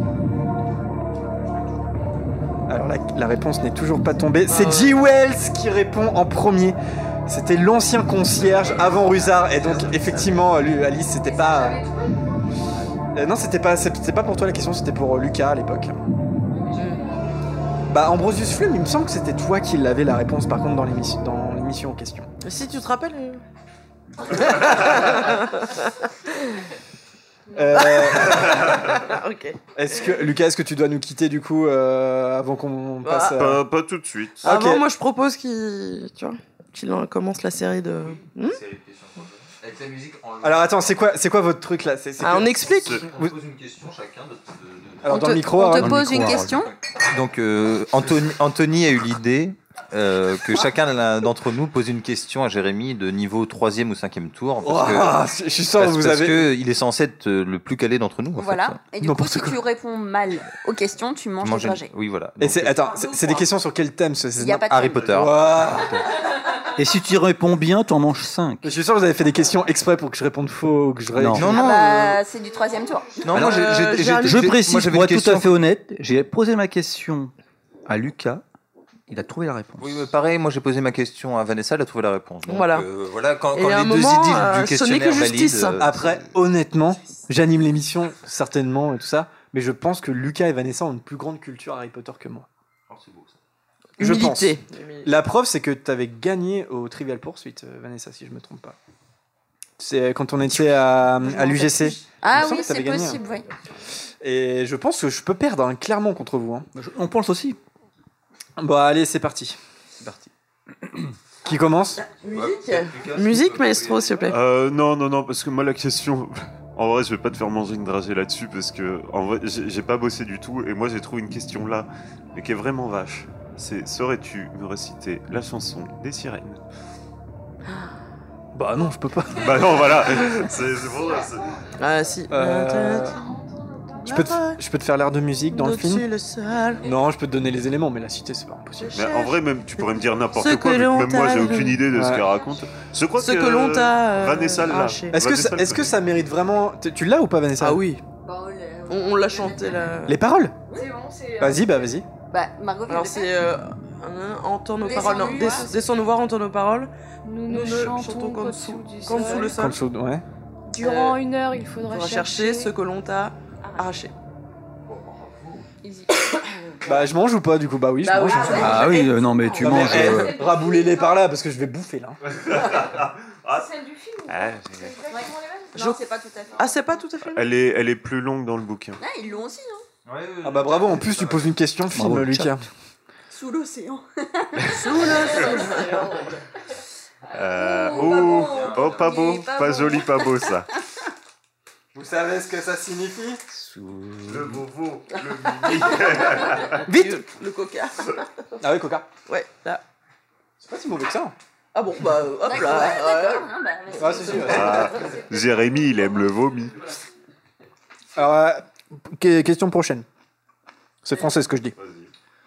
Alors la, la réponse n'est toujours pas tombée. C'est G. Wells qui répond en premier. C'était l'ancien concierge avant Rusard. Et donc effectivement, lui, Alice, c'était pas... Euh, non, c'était pas, c'était pas pour toi la question, c'était pour euh, Lucas à l'époque. Bah Ambrosius Flume, il me semble que c'était toi qui l'avais la réponse par contre dans l'émission, dans l'émission en question. Si tu te rappelles. euh, Euh, ok. est-ce que Lucas, est-ce que tu dois nous quitter du coup euh, avant qu'on Bah, passe à- Pas, pas tout de suite. Avant, Ok. moi, je propose qu'il, tu vois, qu'il en commence la série de. Hmm Avec la musique en Alors attends, c'est quoi, c'est quoi votre truc là C'est- c'est Ah, que- on explique. On pose une question chacun. De, Alors On dans te- le micro, on te Aaron. pose une question. Donc euh, Anthony, Anthony a eu l'idée euh, que chacun d'entre nous pose une question à Jérémy de niveau 3 ou 5 tour. Parce Ouah, que, je suis sûr que parce, vous parce avez- que il est censé être euh, le plus calé d'entre nous. en Voilà. fait. Et du coup, si tu réponds mal aux questions, tu manges des dragées. Oui, voilà. Et c'est, attends, c'est, des questions sur quel thème Il y a pas de Harry thème. Potter. Et si tu réponds bien, t'en manges 5. Je suis sûr que vous avez fait des questions exprès pour que je réponde faux ou que je ré- Non. Non, non. Ah bah, c'est du troisième tour. Non, Alors, moi j'ai- j'ai- euh, j'ai- j'ai un- j'ai- Je moi, précise, j'avais pour être tout question- à fait honnête, j'ai posé ma question à Lucas. Il a trouvé la réponse. Oui, mais pareil, moi j'ai posé ma question à Vanessa, elle a trouvé la réponse. Donc, Voilà. euh, voilà, quand, quand les deux moment, idylles euh, du ce questionnaire que justice. valident, euh, Après, honnêtement, j'anime l'émission certainement et tout ça, mais je pense que Lucas et Vanessa ont une plus grande culture Harry Potter que moi. Je pense. Humilité. La preuve, c'est que tu avais gagné au Trivial Pursuit, euh, Vanessa, si je me trompe pas. C'est quand on était à, à l'UGC. Ah oui, que c'est gagné, possible, oui. Et je pense que je peux perdre hein, clairement contre vous. hein. On pense aussi. Bon, allez, c'est parti. C'est parti. Qui commence? Musique. Musique, maestro, s'il te plaît. Euh, non, non, non, parce que moi la question. En vrai, je vais pas te faire manger une dragée là-dessus parce que en vrai, j'ai pas bossé du tout et moi j'ai trouvé une question là, mais qui est vraiment vache. C'est saurais-tu me réciter la chanson des sirènes? Bah non, je peux pas. Bah non, voilà. C'est c'est pour ça. c'est- Ah, si. Euh, Je peux, te, je peux te faire l'air de musique dans le film. Non, je peux te donner les éléments, mais la cité, c'est pas impossible. Mais en vrai, même tu pourrais me dire n'importe Ce quoi, que vu que même moi j'ai aucune idée de ce qu'elle raconte. Je crois Ce que, que l'on t'a, euh, Vanessa l'a. Est-ce que, ça, est-ce que ça mérite vraiment. Tu l'as ou pas, Vanessa? Ah oui. On, on l'a chanté là. Les paroles? C'est bon, c'est. Vas-y, bah vas-y. Bah, Margot Alors c'est euh, entends nos paroles. Non, nous des- voir. descends nous voir, entends nos paroles. Nous chantons dessous sol. le Comme sol. ouais. Durant Euh, une heure, il faudra chercher ce que l'on t'a arraché. Bah, je mange ou pas, du coup? Bah oui, je Bah mange. oui. Ah oui, euh, non, mais tu manges. euh, Raboulez-les par là, parce que je vais bouffer là. C'est celle du film Ouais, C'est exactement les mêmes? Non, c'est pas tout à fait. Ah, c'est pas tout à fait. Elle est, elle est plus longue dans le bouquin. Ah, ils l'ont aussi, non? Ah bah bravo, en plus tu poses une question, film, Lucas. Sous l'océan. Sous le Euh, Oh, oh, pas oh, beau, Il est pas joli, pas beau ça. Vous savez ce que ça signifie? Le bobo, le Vite Le coca. Ah oui, Coca. Ouais, là. C'est pas si mauvais que ça. Ah bon, bah hop D'accord, là. ouais, ouais. d'accord. hein, bah, Ah, si, ouais. Ah, Jérémy, il aime le vomi. Alors, euh, que- question prochaine. C'est français ce que je dis.